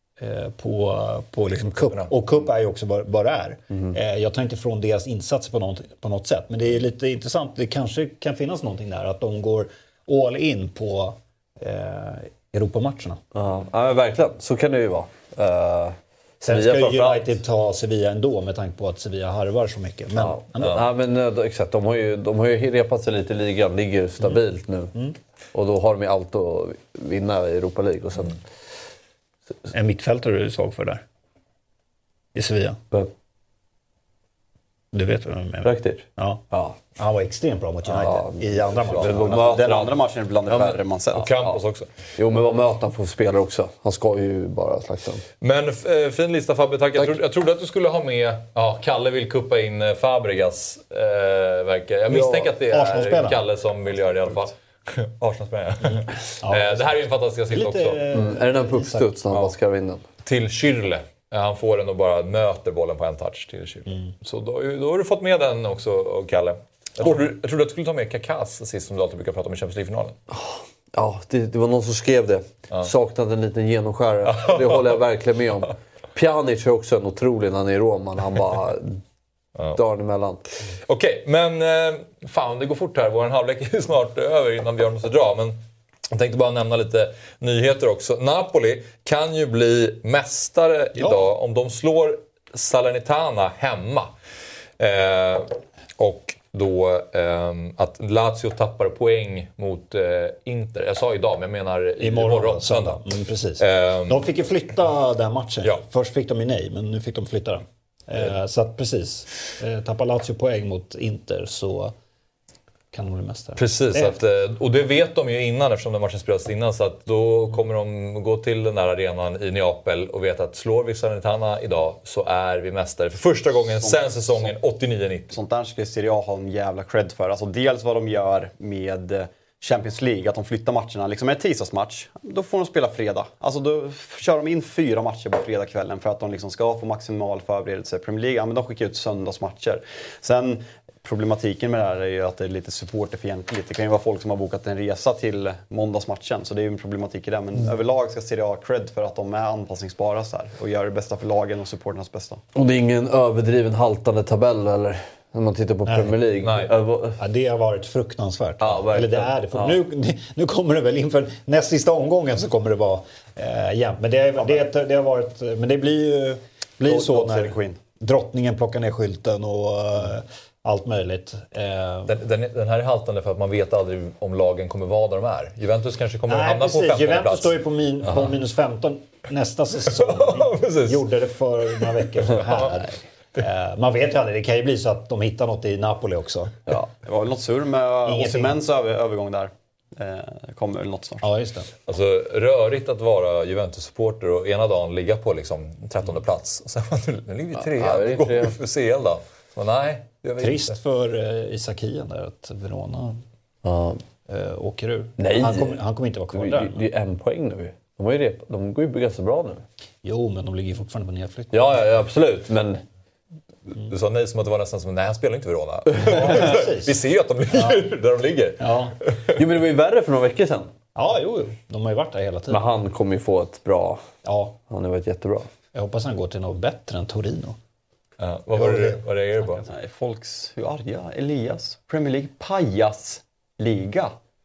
på, på liksom cup. Och cup är ju också vad, vad det är. Eh, jag tar inte ifrån deras insatser på något, på något sätt. Men det är lite intressant. Det kanske kan finnas någonting där. Att de går all in på eh, Europamatcherna. Ja, ja verkligen. Så kan det ju vara. Uh, Sen ska ju United ta Sevilla ändå med tanke på att Sevilla harvar så mycket. Men, Ja, ja. men eh, exakt. De har, ju, de har ju repat sig lite i ligan, ligger stabilt Mm. nu. Och då har de ju allt att vinna i Europa League. Och sen, En mittfältare du såg för där? I Sevilla? Du vet vad jag menar? Rakitic. Ja. Ja. Han var extremt bra mot United Ja, i andra matchen. Den andra matchen är bland det Ja, värre man sett. Och Campos också. Jo, men vad möter han för spelare också? Han ska ju bara slakta. Men eh, fin lista Fabbe, tack. Jag, trodde, jag trodde att du skulle ha med... Ja, Kalle vill kuppa in eh, Fabregas. Eh, verkar. Jag misstänker att det är. Kalle som vill göra det i alla fall. Arsenal-spelare, ja. eh, Det här är ju en fantastisk assist också. Lite, Mm. Är det den puckstuds när han bara skarvar in den? Till Schürrle. Eh, Han får den och bara möter bollen på en touch till Schürrle. Så då, då har du fått med den också, och Kalle. Jag trodde, jag trodde att du skulle ta med Kakas assist som du alltid brukar prata om i Champions League-finalen. Ja, det, det var någon som skrev det. Saknade en liten genomskärare. Det håller jag verkligen med om. Pjanic är också en otrolig när han är i Roma. Han bara drar den emellan. Okej, men eh, fan det går fort här. Vår halvlek är snart över innan Björn måste dra. Men jag tänkte bara nämna lite nyheter också. Napoli kan ju bli mästare idag om de slår Salernitana hemma. Eh, och då eh, att Lazio tappar poäng mot eh, Inter. Jag sa idag, men jag menar i- Imorgon, imorgon söndag. söndag. Mm, precis. Ehm. de fick ju flytta den matchen. Ja. Först fick de ju nej, men nu fick de flytta den. Eh, så att precis. Eh, tappar Lazio poäng mot Inter så kan de bli mästare. Precis, Det att, eh, och det vet de ju innan eftersom den matchen spelas innan. Så att då kommer de gå till den där arenan i Neapel och veta att slår vi Salernitana idag så är vi mästare för första gången sen säsongen 89-90. Sånt där ska Serie A ha en jävla cred för. Alltså dels vad de gör med eh, Champions League, att de flyttar matcherna. Liksom en tisdagsmatch, då får de spela fredag. Alltså då kör de in fyra matcher på fredagskvällen för att de liksom ska få maximal förberedelse. Premier League, ja men de skickar ut söndagsmatcher. Sen problematiken med det här är ju att det är lite supporterfientligt. Det kan ju vara folk som har bokat en resa till måndagsmatchen, så det är ju en problematik i det. Men överlag ska Serie A cred för att de är anpassningsbara så här och gör det bästa för lagen och supporternas bästa. Och det är ingen överdriven haltande tabell eller? När man tittar på Premier League. Nej. Över- Ja, det har varit fruktansvärt. Ja, Eller det är det. För Ja. Nu, nu kommer det väl inför näst sista omgången så kommer det vara eh, jämnt. Men det, det, det har varit... Men det blir ju blir så när Queen. drottningen plockar ner skylten och eh, allt möjligt. Eh, Den, den, den här är haltande för att man vet aldrig om lagen kommer vara där de är. Juventus kanske kommer Nej, hamna på precis. 15 Juventus plats. står ju på, min, på minus 15 nästa säsong. Gjorde det för några veckor sedan här. Man vet ju aldrig, det kan ju bli så att de hittar något i Napoli också. Ja, det var väl något surr med. Osimens över, övergång där. Eh, Det kommer väl något snart. Ja, just det. Alltså, rörigt att vara Juventus-supporter och ena dagen ligga på liksom 13 plats. Och sen nu ligger vi trea. Ja, går vi för CL då. Så nej, Trist inte. för uh, Isakien där att Verona Ja. eh, åker ur. Nej. Han kommer han kommer inte vara kvar Det, där. det är en poäng nu. De, har ju rep, de går ju ganska bra nu. Jo, men de ligger fortfarande på nedflyttning. Ja, ja, ja absolut. Men Du sa nej som att det var nästan som nej han spelar inte Verona. precis. vi ser ju att de ligger där de ligger. Ja. jo, men det var ju värre för några veckor sedan. ja, jo, jo. De har ju varit där hela tiden. Men han kommer ju få ett bra... Ja, Han har varit jättebra. jag hoppas han går till något bättre än Torino. Ja, vad var det vad reagerar du på? Nej, folks hur arga. Elias. Premier League pajasliga.